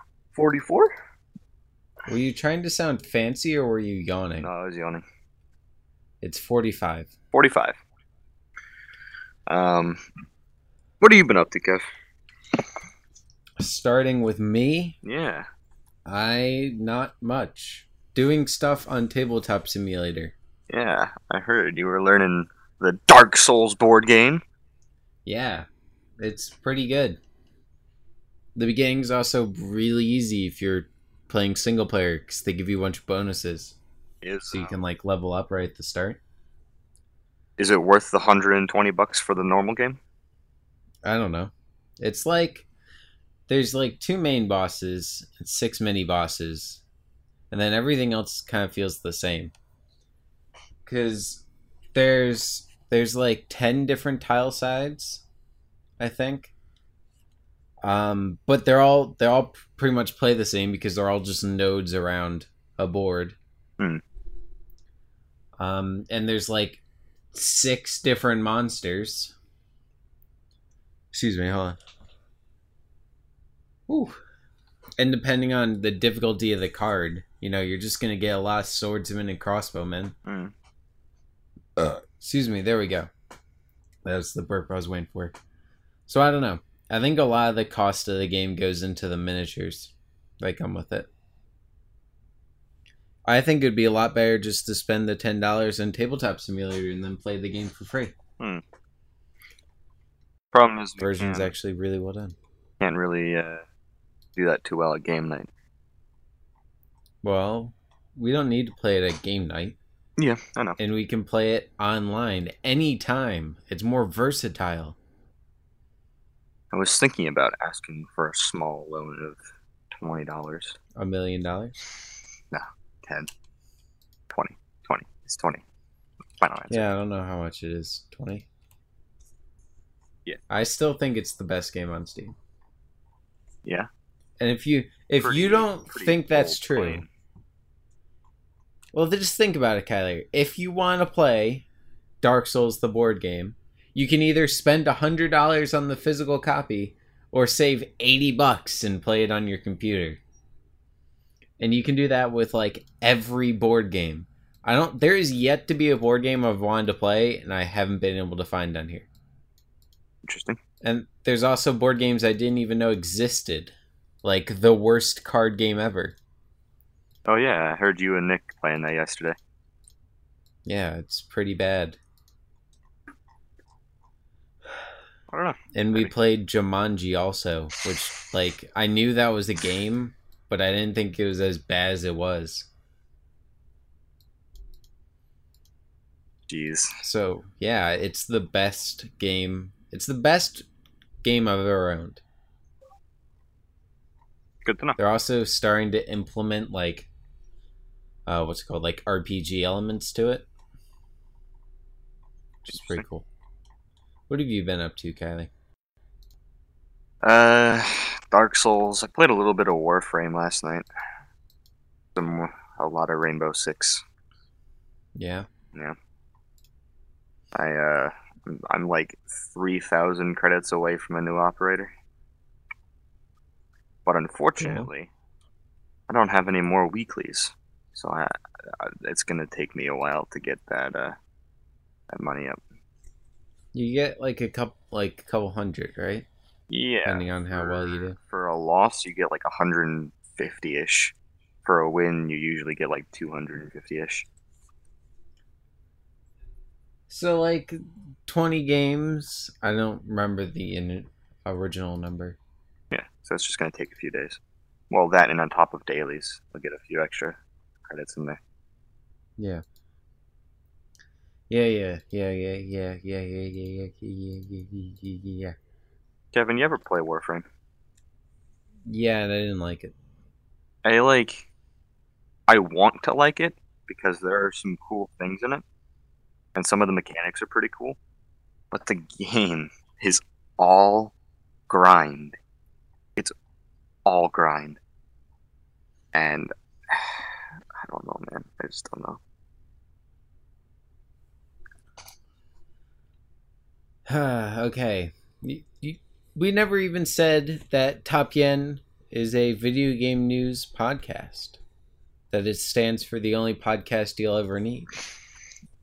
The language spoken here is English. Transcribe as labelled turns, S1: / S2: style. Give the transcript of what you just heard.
S1: 44?
S2: Were you trying to sound fancy or were you yawning?
S1: No, I was yawning.
S2: It's 45.
S1: 45. Um, what have you been up to, Kev?
S2: Starting with me,
S1: Yeah.
S2: I not much. Doing stuff on Tabletop Simulator.
S1: Yeah, I heard you were learning the Dark Souls board game.
S2: Yeah, it's pretty good. The beginning's also really easy if you're playing single player because they give you a bunch of bonuses.
S1: Is,
S2: So you can like level up right at the start.
S1: is it worth the 120 bucks for the normal game?
S2: I don't know. It's like there's like two main bosses and six mini bosses, and then everything else kind of feels the same. Cause there's there's like ten different tile sides, I think. Um, but they're all they all pretty much play the same because they're all just nodes around a board.
S1: Hmm.
S2: Um, and there's like six different monsters. Excuse me, hold on. Ooh. And depending on the difficulty of the card, you know, you're just gonna get a lot of swordsmen and crossbowmen.
S1: Mm.
S2: Uh, excuse me, there we go. That was the burp I was waiting for. So I don't know. I think a lot of the cost of the game goes into the miniatures that come with it. I think it'd be a lot better just to spend the ten dollars on Tabletop Simulator and then play the game for free.
S1: Problem is, we
S2: Version's
S1: can't,
S2: actually really well done.
S1: can't really uh, do that too well at game night.
S2: Well, we don't need to play it at game night,
S1: Yeah, I know.
S2: and we can play it online anytime. It's more versatile.
S1: I was thinking about asking for a small loan of twenty dollars.
S2: A million dollars?
S1: 10, 20, 20. It's 20. Final answer.
S2: Yeah, I don't know how much it is. 20?
S1: Yeah.
S2: I still think it's the best game on Steam.
S1: Yeah.
S2: And if you if
S1: Pretty-
S2: you don't
S1: pretty
S2: think that's
S1: full
S2: true,
S1: plane.
S2: Well, th- just think about it, Kyler. If you want to play Dark Souls, the board game, you can either spend hundred dollars on the physical copy or save eighty bucks and play it on your computer. And you can do that with like every board game. I don't. There is yet to be a board game I've wanted to play, and I haven't been able to find on here.
S1: Interesting.
S2: And there's also board games I didn't even know existed, like the worst card game ever.
S1: Oh yeah, I heard you and Nick playing that yesterday.
S2: Yeah, it's pretty bad.
S1: I don't know.
S2: And we
S1: Maybe.
S2: played Jumanji also, which like I knew that was a game, but I didn't think it was as bad as it was.
S1: Jeez.
S2: So yeah, it's the best game. It's the best game I've ever owned.
S1: Good to know.
S2: They're also starting to implement like, uh, what's it called, like RPG elements to it, which is pretty cool. What have you been up to, Kylie?
S1: Uh, Dark Souls. I played a little bit of Warframe last night. Some a lot of Rainbow Six.
S2: Yeah,
S1: I uh, I'm, I'm like three thousand credits away from a new operator. But unfortunately, I don't have any more weeklies, so I, I it's gonna take me a while to get that uh that money up.
S2: you get like a couple, like a couple hundred, right?
S1: Yeah.
S2: Depending on how well you do.
S1: For a loss, you get like 150 ish. For a win, you usually get like 250 ish.
S2: So like 20 games. I don't remember the in- original number.
S1: Yeah. So it's just gonna take a few days. Well, that and on top of dailies, I'll get a few extra credits in there.
S2: Yeah. Yeah, yeah, yeah, yeah, yeah, yeah, yeah, yeah, yeah, yeah, yeah, yeah, yeah, yeah.
S1: Kevin, you ever play Warframe?
S2: Yeah, and I didn't like it.
S1: I like. I want to like it because there are some cool things in it, and some of the mechanics are pretty cool. But the game is all grind. It's all grind, and I don't know, man. I just don't know.
S2: okay. You, you, we never even said that Top Yen is a video game news podcast. That it stands for the only podcast you'll ever need.